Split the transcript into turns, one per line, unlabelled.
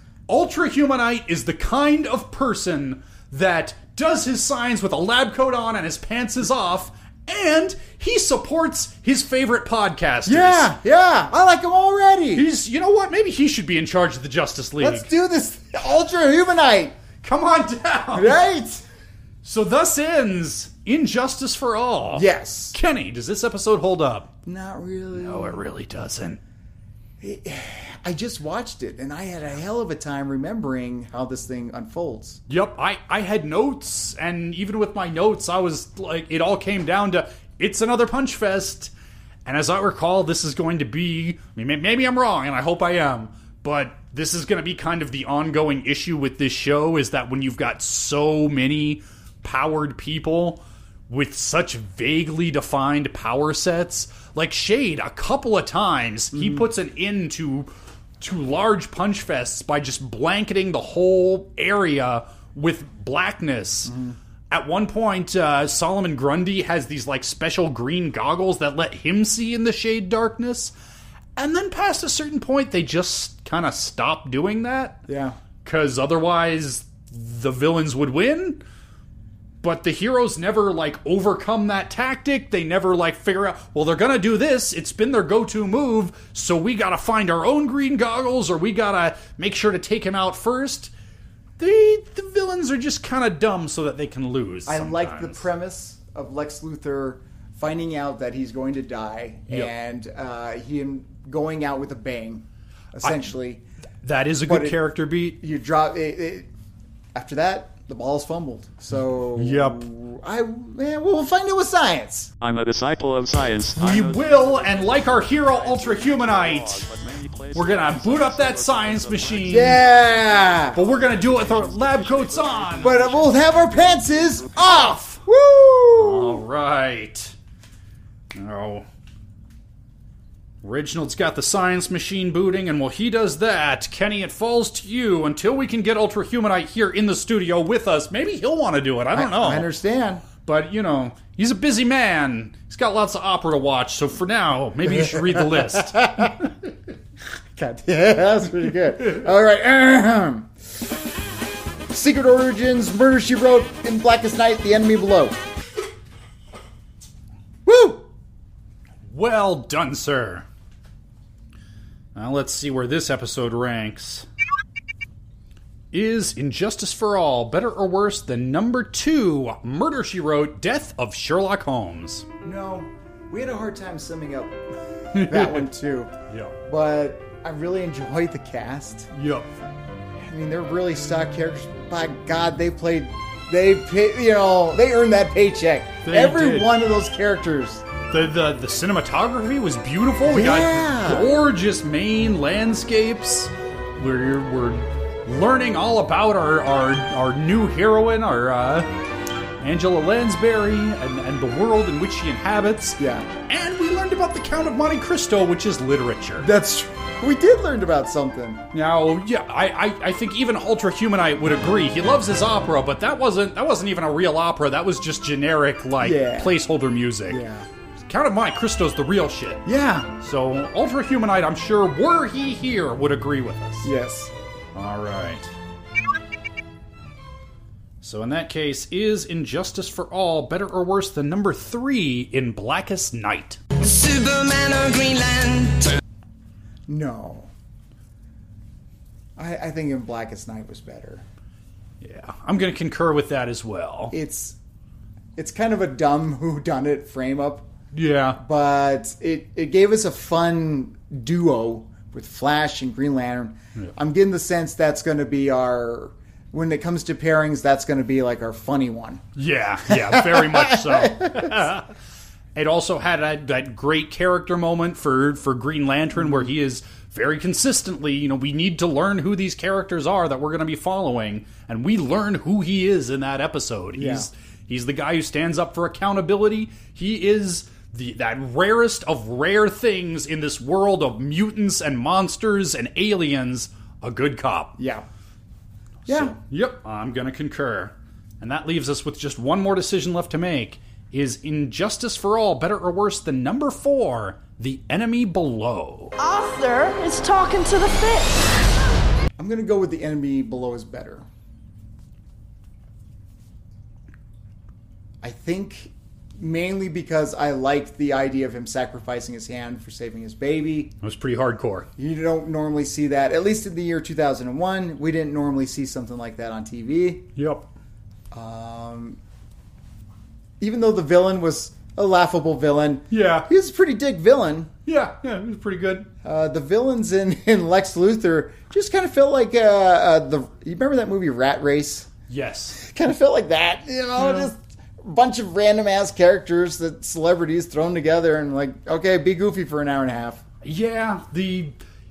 Ultra Humanite is the kind of person that does his signs with a lab coat on and his pants is off, and he supports his favorite podcasters.
Yeah, yeah. I like him already.
He's, you know what? Maybe he should be in charge of the Justice League.
Let's do this. Ultra Humanite.
Come on down.
Right?
So, thus ends Injustice for All.
Yes.
Kenny, does this episode hold up?
Not really.
No, it really doesn't.
I just watched it and I had a hell of a time remembering how this thing unfolds.
Yep, I, I had notes, and even with my notes, I was like, it all came down to it's another punch fest. And as I recall, this is going to be, I mean, may- maybe I'm wrong, and I hope I am, but this is going to be kind of the ongoing issue with this show is that when you've got so many powered people with such vaguely defined power sets, like Shade, a couple of times, he puts an end to to large punch fests by just blanketing the whole area with blackness. At one point, uh, Solomon Grundy has these like special green goggles that let him see in the shade darkness. And then past a certain point, they just kind of stop doing that
Yeah.
because otherwise the villains would win. But the heroes never like overcome that tactic. They never like figure out, well, they're gonna do this. It's been their go to move, so we gotta find our own green goggles or we gotta make sure to take him out first. They, the villains are just kind of dumb so that they can lose.
I like the
sometimes.
premise of Lex Luthor finding out that he's going to die
Yeah.
and uh, him going out with a bang, essentially.
That is a
But
good
it-
character beat.
you drop it, it. After that, the ball's fumbled. So
Yep.
I man, we'll find out with science.
I'm a disciple of science.
We
I'm a-
will, and like our hero Ultra Humanite,
But many places-
we're gonna boot up that science machine.
Yeah,
But we're gonna do it with our lab coats on.
but we'll have our pantses off. Woo!
All right. Oh. Reginald's got the science machine booting, and while he does that, Kenny, it falls to you until we can get Ultra Humanite here in the studio with us. Maybe he'll want to do it. I don't know.
I understand.
But, you know, he's a busy man. He's got lots of opera to watch, so for now, maybe you should read the list.
God, yeah, that's pretty good. All right. ahem. Secret Origins, Murder She Wrote, In Blackest Night, The Enemy Below. Woo!
well done, sir. Now, let's see where this episode ranks. Is Injustice for All better or worse than number two, Murder She Wrote, Death of Sherlock Holmes?
No, we had a hard time summing up that one too.
Yeah.
But I really enjoyed the cast.
Yup.
I mean, they're really stock characters. By God, they played. They, pay, you know, they earned that paycheck.
They
Every
did.
one of those characters.
The, the the cinematography was beautiful. We
Yeah.
got gorgeous Maine landscapes. We're we're learning all about our our, our new heroine, our uh, Angela Lansbury, and, and the world in which she inhabits.
Yeah.
And we learned about the Count of Monte Cristo, which is literature.
That's we did learn about something.
Now, yeah, I, I, I think even Ultra Humanite would agree. He loves his opera, but that wasn't that wasn't even a real opera. That was just generic like
Yeah.
placeholder music.
Yeah.
Count of Monte Cristo's the real shit.
Yeah.
So, Ultra Humanite, I'm sure, were he here, would agree with us.
Yes.
All right. So, in that case, is Injustice for All better or worse than number three in Blackest Night?
Superman of Greenland.
No. I, I think in Blackest Night was better.
Yeah, I'm going to concur with that as well.
It's it's kind of a dumb who done it frame up,
Yeah.
but it it gave us a fun duo with Flash and Green Lantern. I'm getting the sense that's going to be our when it comes to pairings that's going to be like our funny one.
Yeah, yeah, very much so. it also had that, that great character moment for, for Green Lantern where he is very consistently, you know, we need to learn who these characters are that we're going to be following. And we learn who he is in that episode. He's, he's the guy who stands up for accountability. He is. The, that rarest of rare things in this world of mutants and monsters and aliens, a good cop.
Yeah. Yeah.
Yep, I'm going to concur. And that leaves us with just one more decision left to make. Is Injustice for All better or worse than number four, The Enemy Below?
Arthur is talking to the fish.
I'm going to go with the enemy below is better. I think mainly because I liked the idea of him sacrificing his hand for saving his baby.
That was pretty hardcore.
You don't normally see that, at least in the year 2001. We didn't normally see something like that on TV.
Yep.
Even though the villain was a laughable villain,
Yeah.
he was a pretty dick villain.
Yeah, yeah, it was pretty good.
Uh, the villains in, in Lex Luthor just kind of felt like uh, uh, the. You remember that movie Rat Race?
Yes.
kind of felt like that, you know, just a bunch of random ass characters that celebrities thrown together and like, okay, be goofy for an hour and a half.
Yeah, the.